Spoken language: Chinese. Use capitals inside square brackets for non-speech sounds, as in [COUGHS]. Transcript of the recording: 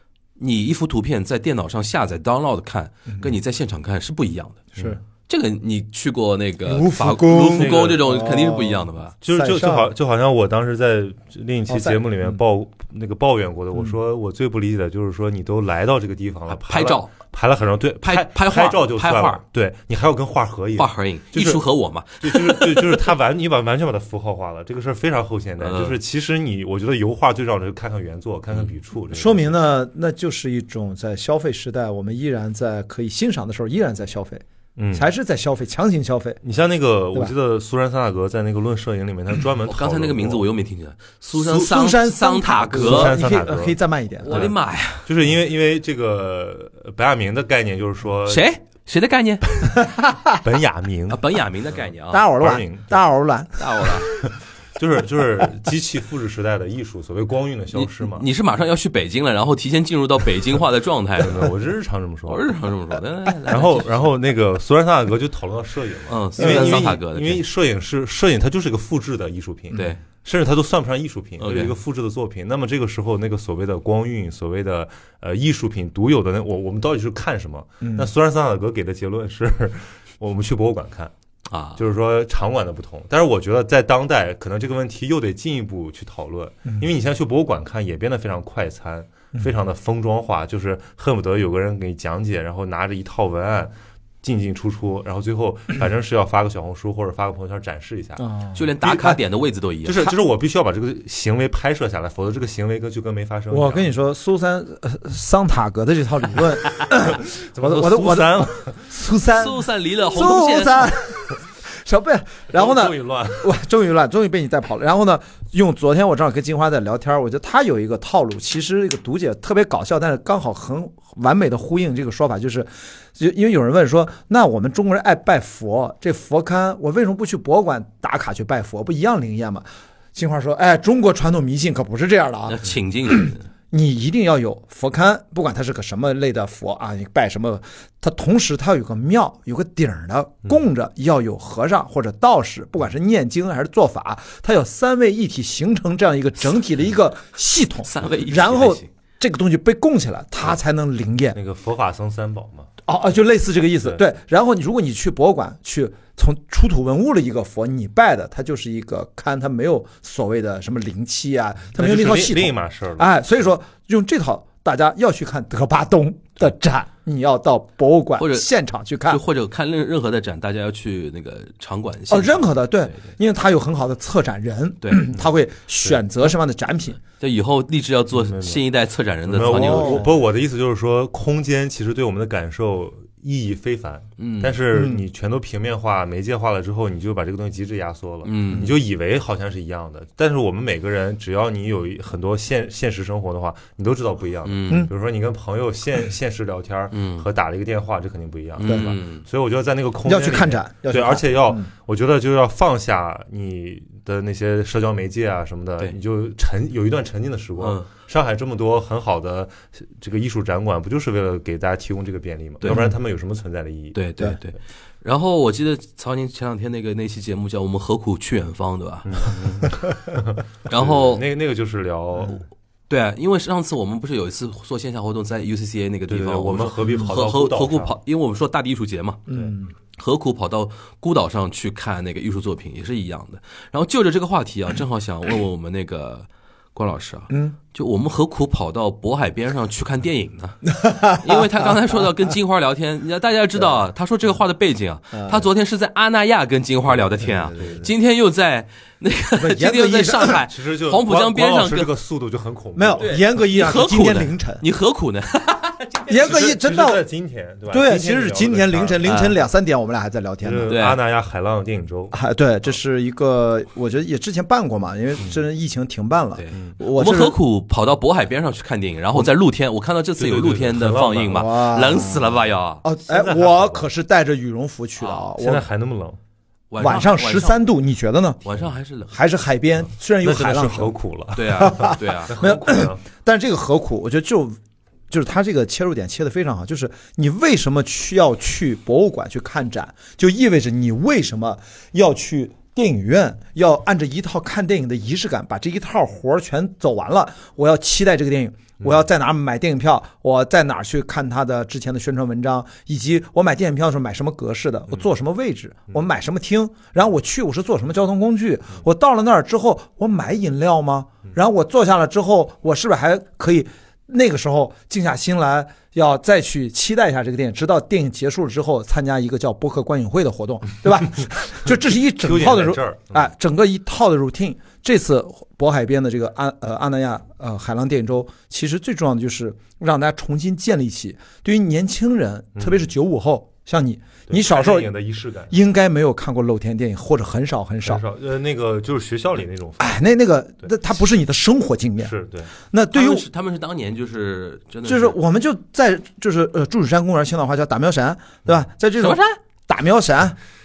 你一幅图片在电脑上下载 download 看，嗯跟你在现场看是不一样的。是嗯这个你去过那个卢浮法宫卢浮那宫个这种肯定是不一样的吧？就是就散上就好就好像我当时在另一期哦散节目里面嗯抱、那个抱怨过的，我说我最不理解的就是说你都来到这个地方嗯了，啊拍了照排了很长队，拍拍拍画照就拍算画了，对你还要跟画合影，画合影，就艺是术和我嘛，就就是就就是他完你把完全把它符号化了，这个事儿非常后现代，嗯就是其实你我觉得油画最重要的是看看原作，看看笔触，这个说明呢，那就是一种在消费时代，我们依然在可以欣赏的时候，依然在消费，嗯。还是在消费，强行消费。你像那个，对我吧记得苏珊·桑塔格在那个《论摄影》里面，他专嗯门我刚才那个名字我又又没听见，苏珊苏桑苏珊桑塔苏格珊，你桑可以塔格呃可以再慢一点。我的妈呀，就是因为因为这个呃本雅明的概念就是说谁 [LAUGHS] 谁的概念本雅明啊？本雅明的概念大啊，家耳朵玩影懒，大家耳朵懒，大我了，就是就是机器复制时代的艺术，所谓光晕的消你失嘛。你是马上要去北京了，然后提前进入到北京话的状态对我是日常这么说我。日常这么说的。来来来然后然后那个苏珊·桑塔格就讨论到摄影嘛，嗯，苏因为珊因桑塔格为的因为摄影是摄影，它就是一个复制的艺术品，，对甚至它都算不上艺术品，就 OK 是一个复制的作品。那么这个时候，那个所谓的光晕，所谓的呃艺术品独有的那我我们到底是看什么？嗯那苏珊·桑塔格给的结论是。 [LAUGHS] 我们去博物馆看，啊，就是说场馆的不同。但是我觉得在当代，可能这个问题又得进一步去讨论，嗯因为你现在去博物馆看也变得非常快餐，非常的封装化，就是恨不得有个人给你讲解，然后拿着一套文案进进出出，然后最后反正是要发个小红书或者发个朋友圈展示一下。啊就连打卡点的位置都一样，就是就是我必须要把这个行为拍摄下来，否则这个行为跟就跟没发生一样。我跟你说，苏珊呃桑塔格的这套理 [LAUGHS] 论，怎么都我的苏我的三了苏珊，苏珊哦离了红苏红线，珊， [LAUGHS] 什么呀？ [LAUGHS] 然后呢终？于乱了，我终于乱，终于被你带跑了。然后呢，用昨天我正好跟金花在聊天，我觉得她有一个套路，其实一个读解特别搞笑，但是刚好很完美的呼应这个说法，就是，就因为有人问说，那我们中国人爱拜佛，这佛龛我为什么不去博物馆打卡去拜 [LAUGHS] 佛，不一样灵验吗？金花说，哎，中国传统迷信可不是这样的啊要，请进去你一定要有佛龛，不管它是个什么类的佛啊，你拜什么，它同时它要有个庙，有个顶儿的供着，要有和尚或者道士，不管是念经还是做法，它要三位一体形成这样一个整体的一个系统，三位一体还行，然后这个东西被供起来，它才能灵 [LAUGHS] 验。那个佛法僧三宝嘛，哦哦，就类似这个意思。对对，然后你如果你去博物馆去从出土文物的一个佛，你拜的它就是一个龛，它没有所谓的什么灵气啊，它没有那那就套是系另另一统。码事儿了。哎，所以说用这套，大家要去看德巴东的展，你要到博物馆或者现场去看就。或者看任任何的展，大家要去那个场馆现场哦，任何的对对，因为它有很好的策展人，对，嗯他会选择什么样的展品。就以后立志要做新一代策展人的没有曹我牛，我不是我的意思就是说，空间其实对我们的感受意义非凡，嗯但是你全都平面化、媒介化了之后，你就把这个东西极致压缩了，嗯你就以为好像是一样的，但是我们每个人只要你有一很多现现实生活的话，你都知道不一样的，嗯比如说你跟朋友现现实聊天儿嗯和打了一个电话，这肯定不一样，嗯对吧？所以我觉得在那个空间要去里看面展要去对，看而且要嗯，我觉得就要放下你的那些社交媒介啊什么的，对你就沉有一段沉浸的时光嗯。上海这么多很好的这个艺术展馆，不就是为了给大家提供这个便利吗？对要不然他们有什么存在的意义？，对对对。然后我记得曹宁前两天那个那期节目叫《我们何苦去远方》，对吧？ [LAUGHS] 然后那个那个就是聊，嗯对，啊因为上次我们不是有一次做线下活动在 UCCA 那个地对对对方，我们说何必跑到何孤何岛何苦上跑？因为我们说大地艺术节嘛，嗯，何苦跑到孤岛上去看那个艺术作品也是一样的。然后就着这个话题 [COUGHS] 啊，正好想问问我们那个关老师啊，嗯，就我们何苦跑到渤海边上去看电影 [LAUGHS] 呢？因为他刚才说到跟金花聊天，你大家要知道啊，他说这个话的背景啊，嗯他昨天是在阿那亚跟金花聊的天啊，今天又在那个，今天严格意又义在上上海 [LAUGHS] 其实就黄浦江边关老上师这跟个速度就很恐怖。没有对严格意义上何是今苦天呢凌晨，你何苦呢？严格其意义实真其实在的今天对吧？对，其实是今年凌晨零凌哎晨两三点，啊我们俩还在聊天呢。就是对阿那亚海浪电影周，还对，嗯这是一个，我觉得也之前办过嘛，因为这疫情停办了。对我们这何苦跑到渤海边上去看电影，然后在露天？我看到这次有露天的放映对对对很嘛，浪漫冷死了吧要！哦，现哎在还，好我吧可是带着羽绒服去的啊！现在我还那么冷，晚上晚十三度，你觉得呢？晚上还是冷。还是海边，虽然嗯有那真海的是浪何声，苦了？对 [LAUGHS] 啊，对啊，何苦呢？但这个何苦？我觉得就就是他这个切入点切的非常好，就是你为什么需要去博物馆去看展，就意味着你为什么要去。电影院要按着一套看电影的仪式感，把这一套活儿全走完了。我要期待这个电影，我要在哪儿买电影票，我在哪儿去看它的之前的宣传文章，以及我买电影票的时候买什么格式的，我坐什么位置，我买什么厅，然后我去我是坐什么交通工具，我到了那儿之后我买饮料吗？然后我坐下了之后，我是不是还可以那个时候静下心来，要再去期待一下这个电影，直到电影结束了之后，参加一个叫播客观影会的活动，对吧？ [LAUGHS] 就这是一整 [LAUGHS] 套的优点在 ru- 这儿嗯哎，整个一套的 routine。这次渤海边的这个安呃阿那亚呃海浪电影周，其实最重要的就是让大家重新建立起对于年轻人，特别是九五后，像你，嗯对你小时看候电影的仪式感。应该没有看过露天电影，或者很少很少很。少，呃，那个就是学校里那种氛哎，那那个对那它不是你的生活经围，验。是对，那对于他们是他们是当年就是真的就是我们就在就是呃祝子山公园青岛话叫打苗山，对吧？在这什么种山？打苗山，